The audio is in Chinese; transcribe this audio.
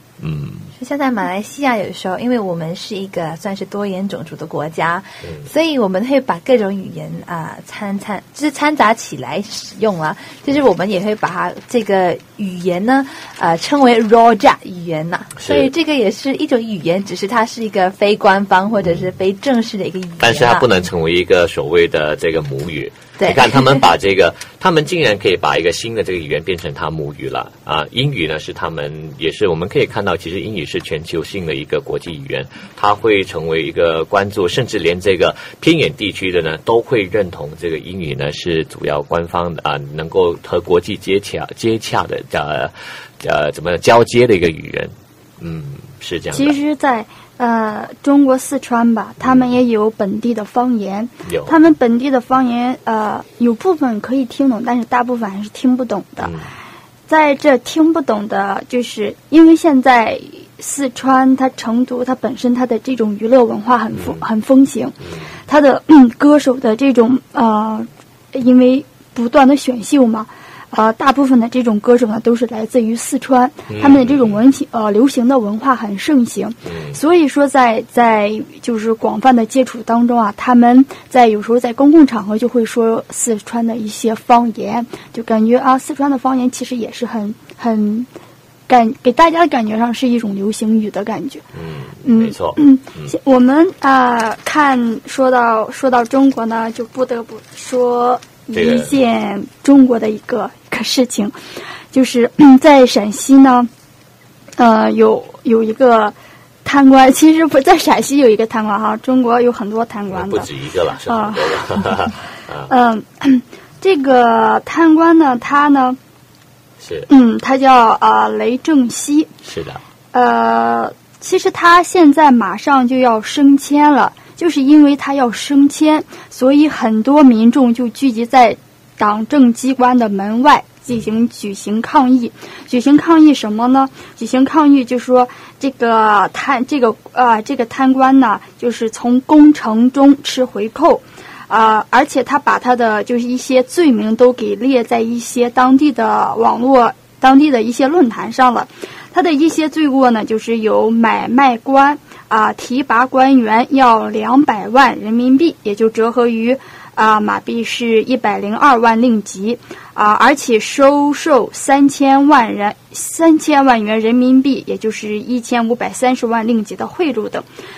嗯，像在马来西亚，有时候因为我们是一个算是多元种族的国家，所以我们会把各种语言啊掺掺，就是掺杂起来使用啊。就是我们也会把它这个语言呢，呃，称为 Roja 语言呐。所以这个也是一种语言，只是它是一个非官方或者是非正式的一个语言。但是它不能成为一个所谓的这个母语。你看，他们把这个，他们竟然可以把一个新的这个语言变成他母语了啊！英语呢是他们也是我们可以看到，其实英语是全球性的一个国际语言，它会成为一个关注，甚至连这个偏远地区的呢都会认同这个英语呢是主要官方的啊，能够和国际接洽接洽的呃呃怎么交接的一个语言，嗯，是这样。其实，在呃，中国四川吧，他们也有本地的方言。有。他们本地的方言，呃，有部分可以听懂，但是大部分还是听不懂的。在这听不懂的，就是因为现在四川它成都它本身它的这种娱乐文化很丰很风行，它的歌手的这种呃，因为不断的选秀嘛。呃，大部分的这种歌手呢，都是来自于四川，他们的这种文体呃流行的文化很盛行，所以说在在就是广泛的接触当中啊，他们在有时候在公共场合就会说四川的一些方言，就感觉啊，四川的方言其实也是很很感给大家的感觉上是一种流行语的感觉。嗯，没错。嗯，我们啊看说到说到中国呢，就不得不说。一件中国的一个一个事情，就是 在陕西呢，呃，有有一个贪官，其实不在陕西有一个贪官哈，中国有很多贪官的，不止一个了，是吧？嗯，这个贪官呢，他呢，是。嗯，他叫啊雷正熙，是的，呃，其实他现在马上就要升迁了。就是因为他要升迁，所以很多民众就聚集在党政机关的门外进行举行抗议。举行抗议什么呢？举行抗议就是说这个贪这个啊这个贪官呢，就是从工程中吃回扣，啊，而且他把他的就是一些罪名都给列在一些当地的网络、当地的一些论坛上了。他的一些罪过呢，就是有买卖官。啊，提拔官员要两百万人民币，也就折合于啊马币是一百零二万令吉啊，而且收受三千万人三千万元人民币，也就是一千五百三十万令吉的贿赂等。